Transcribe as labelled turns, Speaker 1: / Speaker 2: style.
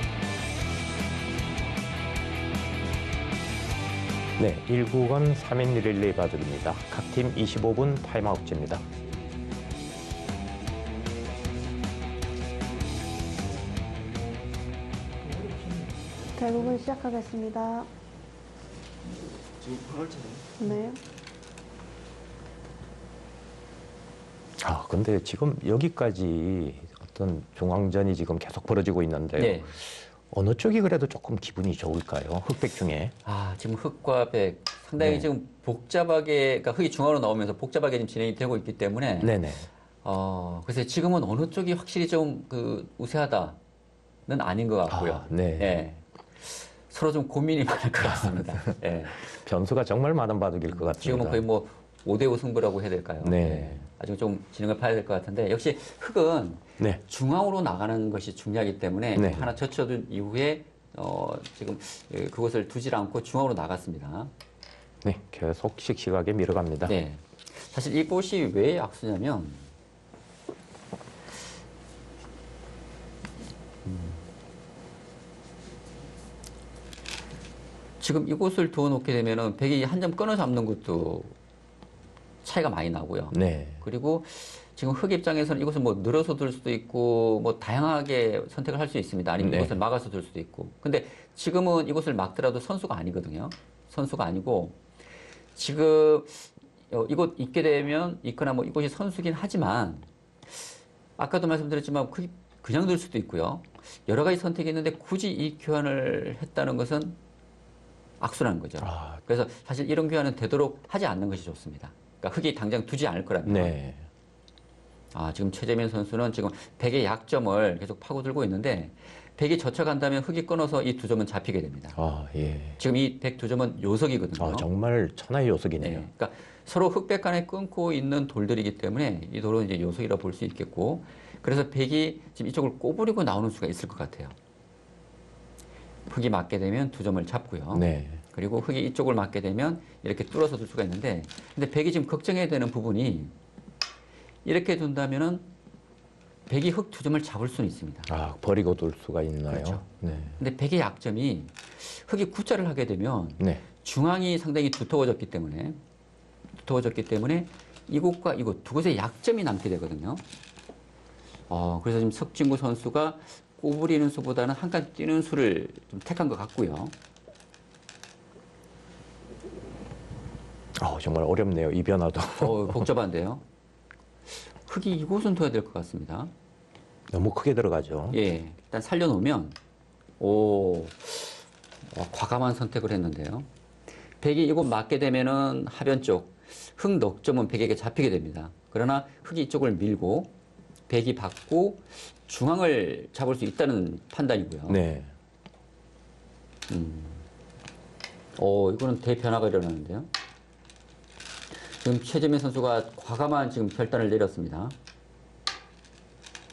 Speaker 1: 네, 1국은 3인 릴레이 바둑입니다. 각 팀 25분 타임아웃제입니다.
Speaker 2: 대부분 시작하겠습니다.
Speaker 3: 지금 8월 차네.
Speaker 2: 네.
Speaker 1: 아, 근데 지금 여기까지 어떤 중앙전이 지금 계속 벌어지고 있는데요.
Speaker 4: 네.
Speaker 1: 어느 쪽이 그래도 조금 기분이 좋을까요? 흑백 중에.
Speaker 4: 아, 지금 흑과 백 상당히
Speaker 1: 네.
Speaker 4: 지금 복잡하게, 그러니까 흑이 중앙으로 나오면서 복잡하게 지금 진행이 되고 있기 때문에
Speaker 1: 네네.
Speaker 4: 어, 그래서 지금은 어느 쪽이 확실히 좀 그 우세하다는 아닌 것 같고요.
Speaker 1: 아, 네.
Speaker 4: 예. 서로 좀 고민이 많을 것 같습니다. 예.
Speaker 1: 변수가 정말 많은 바둑일 것 같습니다.
Speaker 4: 지금은 거의 뭐 5대5 승부라고 해야 될까요?
Speaker 1: 네.
Speaker 4: 예. 아직 좀 진행을 봐야 될 것 같은데 역시 흑은
Speaker 1: 네.
Speaker 4: 중앙으로 나가는 것이 중요하기 때문에
Speaker 1: 네.
Speaker 4: 하나 젖혀둔 이후에 어, 지금 예, 그것을 두질 않고 중앙으로 나갔습니다.
Speaker 1: 네, 계속 씩씩하게 밀어갑니다.
Speaker 4: 네. 사실 이곳이 왜 악수냐면 지금 이곳을 두어놓게 되면은 백이 한 점 끊어 잡는 것도 차이가 많이 나고요.
Speaker 1: 네.
Speaker 4: 그리고 지금 흑 입장에서는 이것을 뭐 늘어서 둘 수도 있고 뭐 다양하게 선택을 할 수 있습니다. 아니면
Speaker 1: 네.
Speaker 4: 이것을 막아서 둘 수도 있고. 근데 지금은 이것을 막더라도 선수가 아니거든요. 선수가 아니고 지금 어, 이곳 있게 되면 있거나 뭐 이곳이 선수긴 하지만 아까도 말씀드렸지만 그- 그냥 둘 수도 있고요. 여러 가지 선택이 있는데 굳이 이 교환을 했다는 것은 악수라는 거죠.
Speaker 1: 아,
Speaker 4: 그래서 사실 이런 교환은 되도록 하지 않는 것이 좋습니다. 그러니까 흑이 당장 두지 않을 거라면.
Speaker 1: 네.
Speaker 4: 아, 지금 최재민 선수는 지금 백의 약점을 계속 파고들고 있는데 백이 젖혀간다면 흑이 끊어서 이 두 점은 잡히게 됩니다.
Speaker 1: 아, 예.
Speaker 4: 지금 이 백 두 점은 요석이거든요.
Speaker 1: 아, 정말 천하의 요석이네요.
Speaker 4: 네. 그러니까 서로 흑백 간에 끊고 있는 돌들이기 때문에 이 돌은 이제 요석이라 볼 수 있겠고 그래서 백이 지금 이쪽을 꼬부리고 나오는 수가 있을 것 같아요. 흑이 맞게 되면 두 점을 잡고요.
Speaker 1: 네.
Speaker 4: 그리고 흑이 이쪽을 맞게 되면 이렇게 뚫어서 둘 수가 있는데 근데 백이 지금 걱정해야 되는 부분이 이렇게 둔다면은 백이 흑두 점을 잡을 수는 있습니다.
Speaker 1: 아, 버리고 둘 수가 있나요?
Speaker 4: 그렇죠.
Speaker 1: 네.
Speaker 4: 근데 백의 약점이 흑이 구자를 하게 되면
Speaker 1: 네.
Speaker 4: 중앙이 상당히 두터워졌기 때문에 두터워졌기 때문에 이곳과 이곳 두 곳의 약점이 남게 되거든요. 어, 그래서 지금 석진구 선수가 꼬부리는 수보다는 한 칸 뛰는 수를 좀 택한 것 같고요.
Speaker 1: 아, 정말 어렵네요. 이 변화도.
Speaker 4: 어, 복잡한데요. 흑이 이곳은 둬야 될 것 같습니다.
Speaker 1: 너무 크게 들어가죠.
Speaker 4: 예, 일단 살려놓으면 오 와, 과감한 선택을 했는데요. 백이 이곳 맞게 되면은 하변 쪽흑 넉점은 백에게 잡히게 됩니다. 그러나 흑이 이쪽을 밀고 백이 받고 중앙을 잡을 수 있다는 판단이고요.
Speaker 1: 네.
Speaker 4: 어, 이거는 대변화가 일어나는데요. 지금 최재민 선수가 과감한 지금 결단을 내렸습니다.